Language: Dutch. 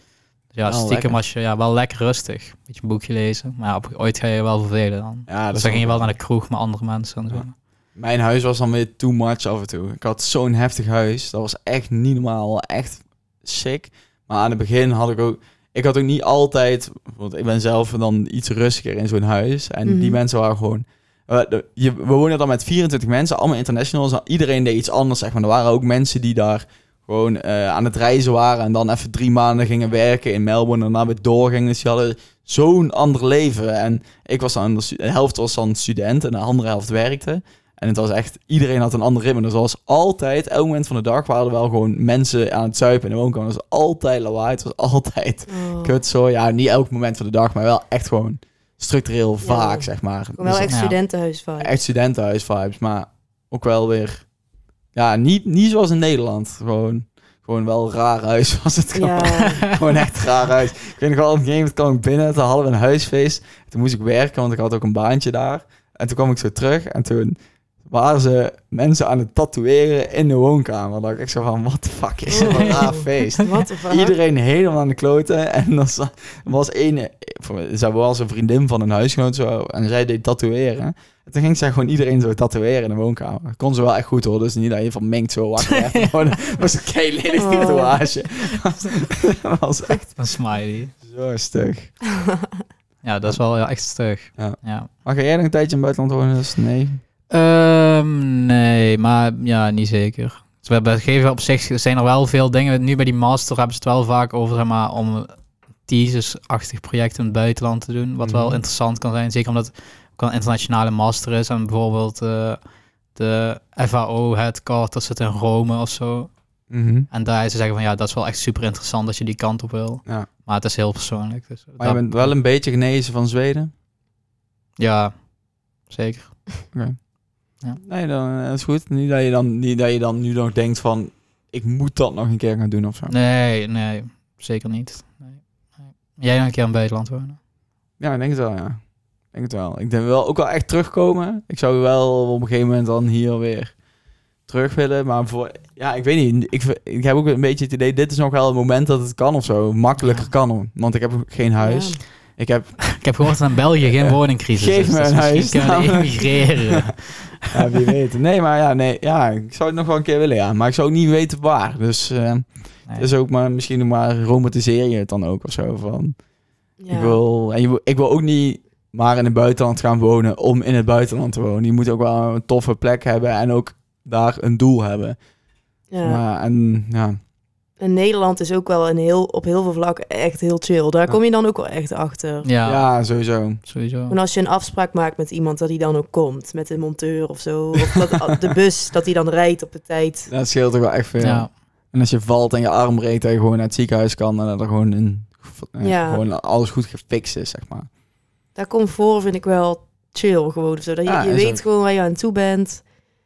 ja, stiekem lekker. was je ja, wel lekker rustig. Beetje een boekje lezen. Maar ja, op, ooit ga je wel vervelen dan. Ja, dat dus dan ging je wel naar de kroeg met andere mensen en zo. Ja. Mijn huis was dan weer too much af en toe. Ik had zo'n heftig huis. Dat was echt niet normaal. Echt sick. Maar aan het begin had ik ook... Ik had ook niet altijd... Want ik ben zelf dan iets rustiger in zo'n huis. En Mhm. die mensen waren gewoon... eh, je, we wonen dan met 24 mensen, allemaal internationals. Iedereen deed iets anders, zeg maar. Er waren ook mensen die daar gewoon eh, aan het reizen waren... en dan even drie maanden gingen werken in Melbourne... en daarna weer doorgingen. Dus die hadden zo'n ander leven. En ik was dan... De helft was dan student en de andere helft werkte. En het was echt, iedereen had een ander ritme. Dus zoals altijd, elk moment van de dag waren er wel gewoon mensen aan het zuipen in de woonkamer. Het was altijd lawaai, het was altijd Oh. kut zo. Ja, niet elk moment van de dag, maar wel echt gewoon structureel Ja. vaak, zeg maar. Wel Dus echt Ja. studentenhuis van. echt studentenhuis vibes, maar ook wel weer, ja, niet, niet zoals in Nederland. Gewoon, gewoon wel raar huis was het gewoon. Gewoon echt raar huis. Ik weet nog wel, op een gegeven moment kwam ik binnen, toen hadden we een huisfeest. Toen moest ik werken, want ik had ook een baantje daar. En toen kwam ik zo terug en toen waren ze mensen aan het tatoeëren in de woonkamer. Dan dacht ik echt zo van, what the fuck is dit voor een raar feest? Wat? Iedereen helemaal aan de kloten. En dan was een, zij was een vriendin van een huisgenoot zo, en zij deed tatoeëren. En toen ging zij gewoon iedereen zo tatoeëren in de woonkamer. Dat kon ze wel echt goed hoor, dus niet dat je van mengt zo wakker werd. Gewoon, Dat was een kei lelijk Oh. tatoeage. Dat was echt Een smiley. zo stug. Ja, dat is wel echt stug. Ja. ja. Maar ga jij nog een tijdje in het buitenland wonen? Dus nee. Ehm, nee, maar ja, niet zeker. Dus we hebben gegeven op zich er zijn er wel veel dingen. Nu bij die master hebben ze het wel vaak over zeg maar, om thesis-achtig projecten in het buitenland te doen. Wat wel Mhm. interessant kan zijn. Zeker omdat het een internationale master is. En bijvoorbeeld eh, de FAO headquarters zit in Rome of zo. Mhm. En daar is ze zeggen van ja, dat is wel echt super interessant als je die kant op wil. Ja. Maar het is heel persoonlijk. Dus Maar je dat- bent wel een beetje genezen van Zweden? Ja, zeker. Nee, dan eh, is goed. Niet dat je dan, niet dat je dan nu nog denkt van... Ik moet dat nog een keer gaan doen of zo. Nee, nee, zeker niet. Nee, nee. Jij nog een keer in het buitenland wonen? Ja, ik denk het wel, ja. Ik denk het wel. Ik denk wel ook wel echt terugkomen. Ik zou wel op een gegeven moment dan hier weer terug willen. Maar voor... Ja, ik weet niet. Ik, ik heb ook een beetje het idee... Dit is nog wel het moment dat het kan of zo. Makkelijker Ja. kan. Want ik heb geen huis. Ja. Ik heb... Ik heb gehoord dat in België geen woningcrisis Geef is. me dus een huis, misschien kunnen we emigreren. Ja, wie weet. Nee, maar ja, nee, ja, ik zou het nog wel een keer willen, ja. Maar ik zou ook niet weten waar. Dus eh Nee. het is ook maar misschien maar romantiseer je het dan ook of zo. Van, Ja. ik, wil, en je, wil- ik wil ook niet maar in het buitenland gaan wonen om in het buitenland te wonen. Je moet ook wel een toffe plek hebben en ook daar een doel hebben. Ja. Maar, en ja, En Nederland is ook wel een heel, op heel veel vlakken echt heel chill. Daar Ja. kom je dan ook wel echt achter. Ja, ja. sowieso. sowieso. En als je een afspraak maakt met iemand, dat die dan ook komt. Met een monteur of zo. Of dat, de bus, dat die dan rijdt op de tijd. Dat scheelt ook wel echt veel. Ja, En als je valt en je arm breekt, dat je gewoon naar het ziekenhuis kan en dat er gewoon, een, eh, Ja. gewoon alles goed gefixt is, zeg maar. Daar comfort vind ik wel chill gewoon. of Zo. Dat je Ja, je weet ook. gewoon waar je aan toe bent.